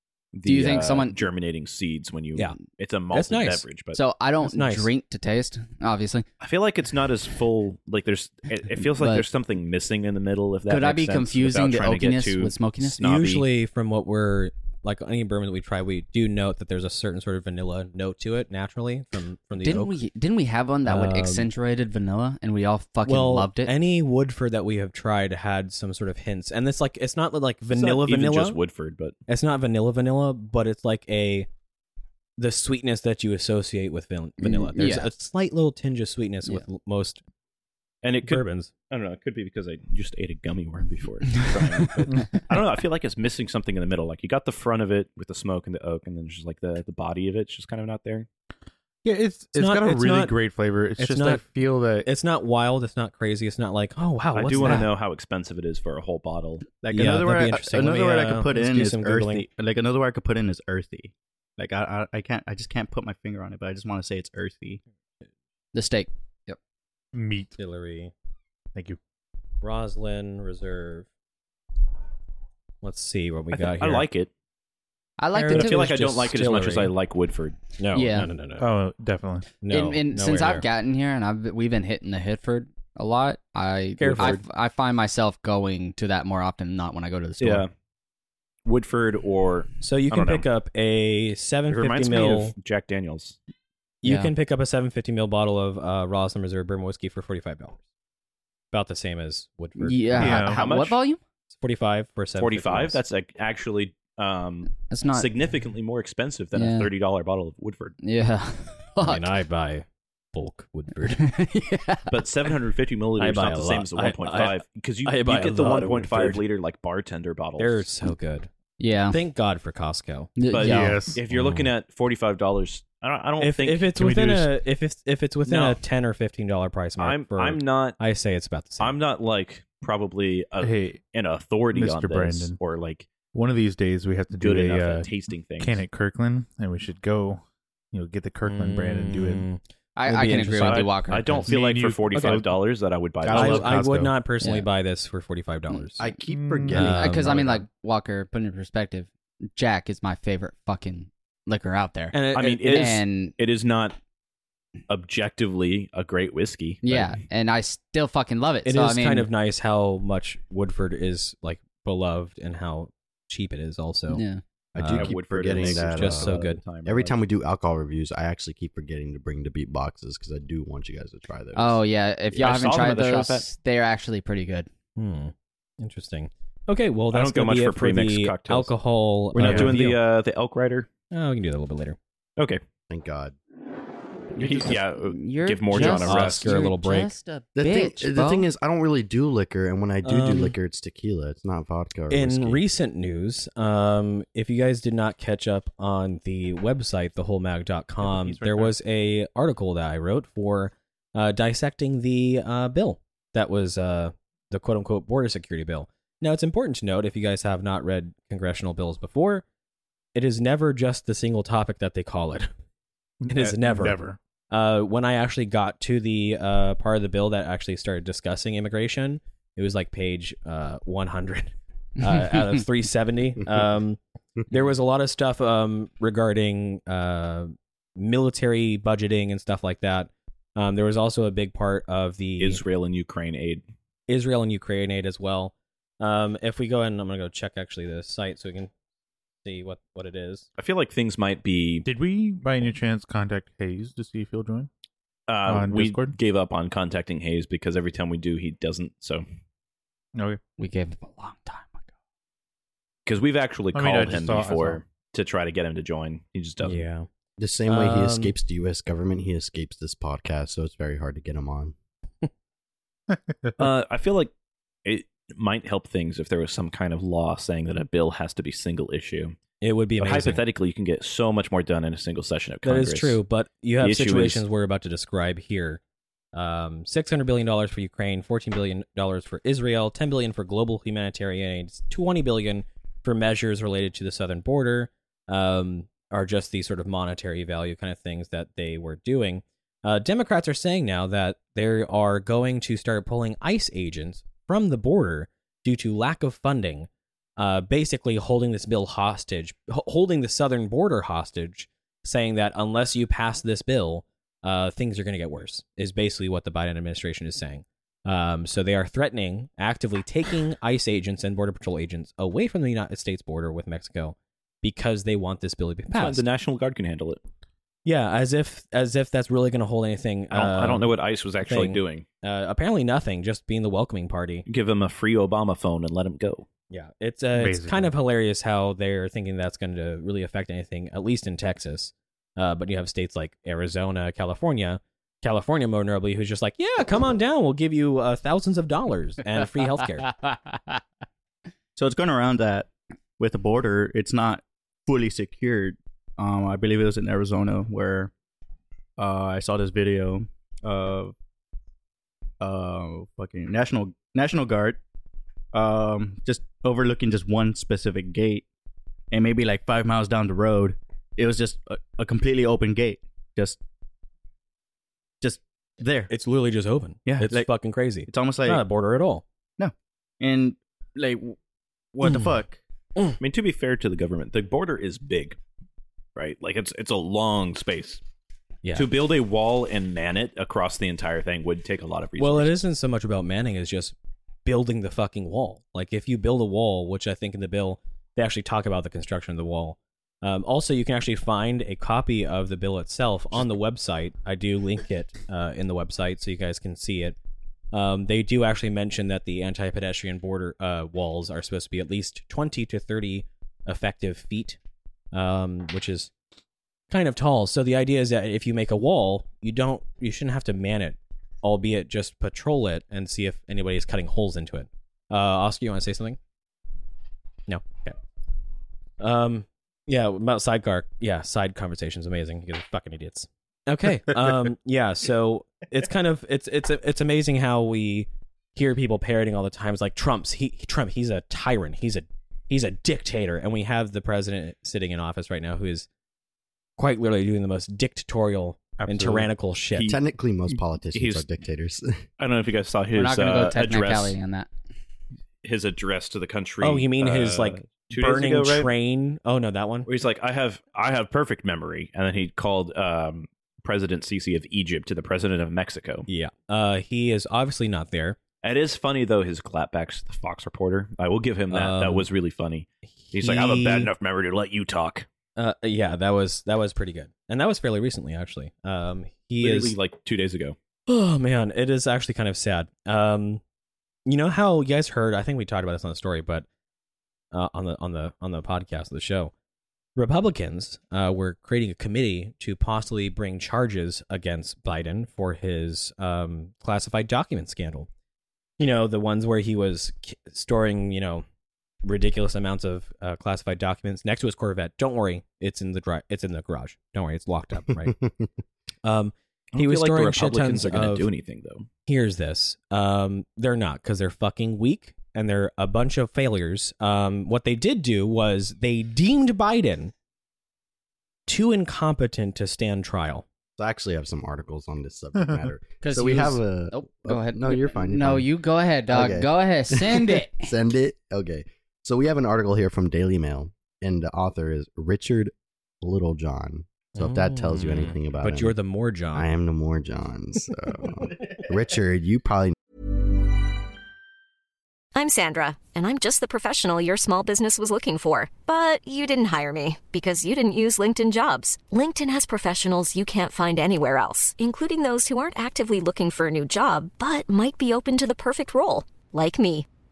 the you think uh, someone- germinating seeds when you? Yeah. it's a malted nice. beverage, but so I don't That's nice. drink to taste, obviously. I feel like it's not as full. Like there's, it, it feels like But- there's something missing in the middle. If that Could I makes be sense, confusing without the trying to get oakiness too with smokiness? snobby. usually from what we're like any bourbon that we try, we do note that there's a certain sort of vanilla note to it naturally from from the Didn't oak. we didn't we have one that would Um, accentuated vanilla and we all fucking well, loved it? Any Woodford that we have tried had some sort of hints, and it's like it's not like It's not vanilla even vanilla. just Woodford, but it's not vanilla vanilla, but it's like a the sweetness that you associate with van- vanilla. There's Mm, yeah. a slight little tinge of sweetness Yeah. with l- most and it could. bourbons. I don't know. It could be because I just ate a gummy worm before. trying, but I don't know. I feel like it's missing something in the middle. Like you got the front of it with the smoke and the oak, and then just like the the body of it's just kind of not there. Yeah, it's it's not- got a it's really not- great flavor. It's, it's just I not- feel that It's not wild. It's not crazy. It's not like oh wow. I what's do want that? to know how expensive it is for a whole bottle. like Yeah, another that'd word. be I, interesting. Let another me, word I uh, could put let's in do is some earthy. Like another word I could put in is earthy. Like I, I, I can't, I just can't put my finger on it, but I just want to say it's earthy. the steak. meat. Distillery. Thank you. Roslyn Reserve. Let's see what we I, got think- here. I like it. I But liked it But It I too. feel was like I don't like it as much as I distillery. like Woodford. no, Yeah. no, no, no, no. Oh, definitely. no and, and since nowhere I've near. gotten here and I've been- we've been hitting the Hitford a lot, I, I Hereford. I find myself going to that more often than not when I go to the store. Yeah. Woodford or so you I can don't know. pick up a it 750 reminds me mil. of Jack Daniels. You Yeah. can pick up a 750 mil bottle of uh, Roslyn Reserve bourbon whiskey for 45 dollars. About the same as Woodford. Yeah. Yeah. How, How what much? volume? It's 45 for 750 45 mils. that's like actually um It's not. significantly more expensive than Yeah. a $30 bottle of woodford yeah. I Fuck. mean, I buy bulk Woodford. yeah. but 750 milliliters is buy not a the same lot. as the I- 1.5 because you, I you buy a get the lot of 1.5 Woodford. liter like bartender bottles They're so good. Yeah. Thank God for Costco. Th- but- yeah. Yes. if you're looking at $45 i don't, I don't If, think if it's Can we do within a if it's if it's within No. a 10 or 15 dollar price mark, i'm for, i'm not I say it's about the same. i'm not like probably a, Hey, an authority on this Mr. Brandon. or like one of these days we have to do good enough a uh, at tasting things can at Kirkland, and we should go. You know, get the Kirkland brand and do it. Mm. I, Would I be can agree interesting. with I, you, Walker. I don't Me feel and like you- for okay. $45 that i would buy I I, this. love I would Costco. not personally Yeah. buy this for $45. dollars. I keep Mm, forgetting. uh, because I Um, mean, like Walker, put in perspective, Jack is my favorite fucking liquor out there, and it, I mean, it, it is- and it is not objectively a great whiskey but- yeah, and I still fucking love it. It is so I mean, kind of nice how much Woodford is like beloved and how cheap it is also. yeah. I do Uh, keep Woodford forgetting is that. just so uh, good. Every time we do alcohol reviews, I actually keep forgetting to bring the beat boxes because I do want you guys to try those. Oh yeah, if Yeah, y'all I haven't saw them tried at the shop those, they're actually pretty good. Hmm. Interesting. Okay, well, I that's don't go gonna much be it for premixed the cocktails. Alcohol. We're not uh, doing review. the uh, the elk rider. oh, we can do that a little bit later. Okay. thank God. yeah. uh, You're Give more just, John a rest. Oscar a you're little break. Just a The bitch, thing, the bro. thing is, I don't really do liquor, and when I do do Um, liquor, it's tequila. It's not vodka. Or In whiskey. recent news, um, if you guys did not catch up on the website, thewholemag.com, Yeah, he's right there there. was a article that I wrote for uh, dissecting the uh, bill that was uh, the quote unquote border security bill. Now, it's important to note if you guys have not read congressional bills before, it is never just the single topic that they call it. It is Uh, never. never. uh, when I actually got to the uh, part of the bill that actually started discussing immigration, it was like page uh, 100 uh, out of 370. Um, there was a lot of stuff um, regarding uh, military budgeting and stuff like that. Um, there was also a big part of the Israel and Ukraine aid. Israel and Ukraine aid as well. Um, if we go ahead and I'm gonna go check actually the site so we can see what what it is. I feel like things might be. Did we, by any chance, contact Hayes to see if he'll join? Uh, on we Discord? gave up on contacting Hayes because every time we do, he doesn't. So Okay. We gave them a long time ago. because we've actually I called mean, I just him saw- I before to try to get him to join, he just doesn't. Yeah. The same way he Um, escapes the U.S. government, he escapes this podcast, so it's very hard to get him on. Uh, I feel like it might help things if there was some kind of law saying that a bill has to be single issue. It would be But amazing. hypothetically, you can get so much more done in a single session of That Congress. is true, but you The have issue situations is- we're about to describe here. Um, six hundred billion dollars for Ukraine, fourteen billion dollars for Israel, ten billion for global humanitarian aid, twenty billion for measures related to the southern border. Um, are just these sort of monetary value kind of things that they were doing. Uh, Democrats are saying now that they are going to start pulling ICE agents from the border due to lack of funding. Uh, basically, holding this bill hostage, ho- holding the southern border hostage saying that unless you pass this bill, uh, things are going to get worse, is basically what the Biden administration is saying. Um, so they are threatening, actively taking ICE agents and Border Patrol agents away from the United States border with Mexico because they want this bill to be It's fine, passed. The National Guard can handle it. yeah, as if as if that's really going to hold anything. I don't, I don't um, know what ICE was actually thing. doing. Uh, apparently, nothing. Just being the welcoming party. Give him a free Obama phone and let him go. Yeah, it's uh, it's Basically. kind of hilarious how they're thinking that's going to really affect anything, at least in Texas. Uh, but you have states like Arizona, California, California more notably, who's just like, yeah, come on down, we'll give you uh, thousands of dollars and free healthcare. So it's going around that with the border, it's not fully secured. Um, I believe it was in Arizona where uh, I saw this video of uh, fucking national national guard, um, just overlooking just one specific gate, and maybe like five miles down the road, it was just a, a completely open gate, just just there. it's literally just open. Yeah, it's like- fucking crazy. It's It's almost like not a border at all. and like w- what the Mm. fuck. I mean, to be fair to the government, the border is big, right? Like it's it's a long space. Yeah. To build a wall and man it across the entire thing would take a lot of resources. Well, it isn't so much about Manning as just building the fucking wall. Like if you build a wall, which I think in the bill they actually talk about the construction of the wall. Um, also, you can actually find a copy of the bill itself on the website. I do link it uh, in the website so you guys can see it. Um, they do actually mention that the anti-pedestrian border uh, walls are supposed to be at least twenty to thirty effective feet, um, which is kind of tall. So the idea is that if you make a wall, you don't, you shouldn't have to man it albeit just patrol it and see if anybody's cutting holes into it. Uh, Oscar, you want to say something? No. Okay. Um. Yeah. About sidecar. Yeah. Side conversations. Amazing. You guys are fucking idiots. Okay. Um. yeah. So it's kind of it's it's it's amazing how we hear people parroting all the time. It's like Trump's he Trump. He's a tyrant. He's a he's a dictator. And we have the president sitting in office right now who is quite literally doing the most dictatorial and Absolutely. tyrannical shit. He- Technically, most politicians he's- are dictators. I don't know if you guys saw his We're not going to uh, go address. technicality on that. His address to the country. Oh, you mean his, uh, like, two days burning ago, right? train. Oh no, that one. Where he's like, I have I have perfect memory, and then he called um, President Sisi of Egypt to the president of Mexico. Yeah. Uh, he is obviously not there. It is funny though his clapbacks to the Fox reporter. I will give him that. that Um, was really funny. He's like, I have a bad enough memory to let you talk. Uh, yeah, that was that was pretty good, and that was fairly recently actually. Um, he Literally is. like two days ago. Oh man, it is actually kind of sad. Um, you know how you guys heard? I think we talked about this on the story, but uh, on the on the on the podcast of the show, Republicans uh, were creating a committee to possibly bring charges against Biden for his um, classified document scandal. You know, the ones where he was k- storing, you know, ridiculous amounts of uh, classified documents next to his Corvette. Don't worry, it's in the dri- it's in the garage. Don't worry, it's locked up, right? um, I He don't was feel like storing the shit Republicans tons are gonna of- do anything though. here's this. Um, they're not because they're fucking weak and they're a bunch of failures. Um, what they did do was they deemed Biden too incompetent to stand trial. So I actually have some articles on this subject matter. 'Cause so he we was- have a. Oh, go oh, ahead. no, you're fine, you're no, fine. you go ahead, dog. Okay. Go ahead. Send it. Send it. Okay. So we have an article here from Daily Mail, and the author is Richard Littlejohn. So if that tells you Mm. anything about but him, you're the more John. I am no more John. So Richard, you I'm probably I'm Sandra, and I'm just the professional your small business was looking for. But you didn't hire me because you didn't use LinkedIn jobs. LinkedIn has professionals you can't find anywhere else, including those who aren't actively looking for a new job but might be open to the perfect role, like me.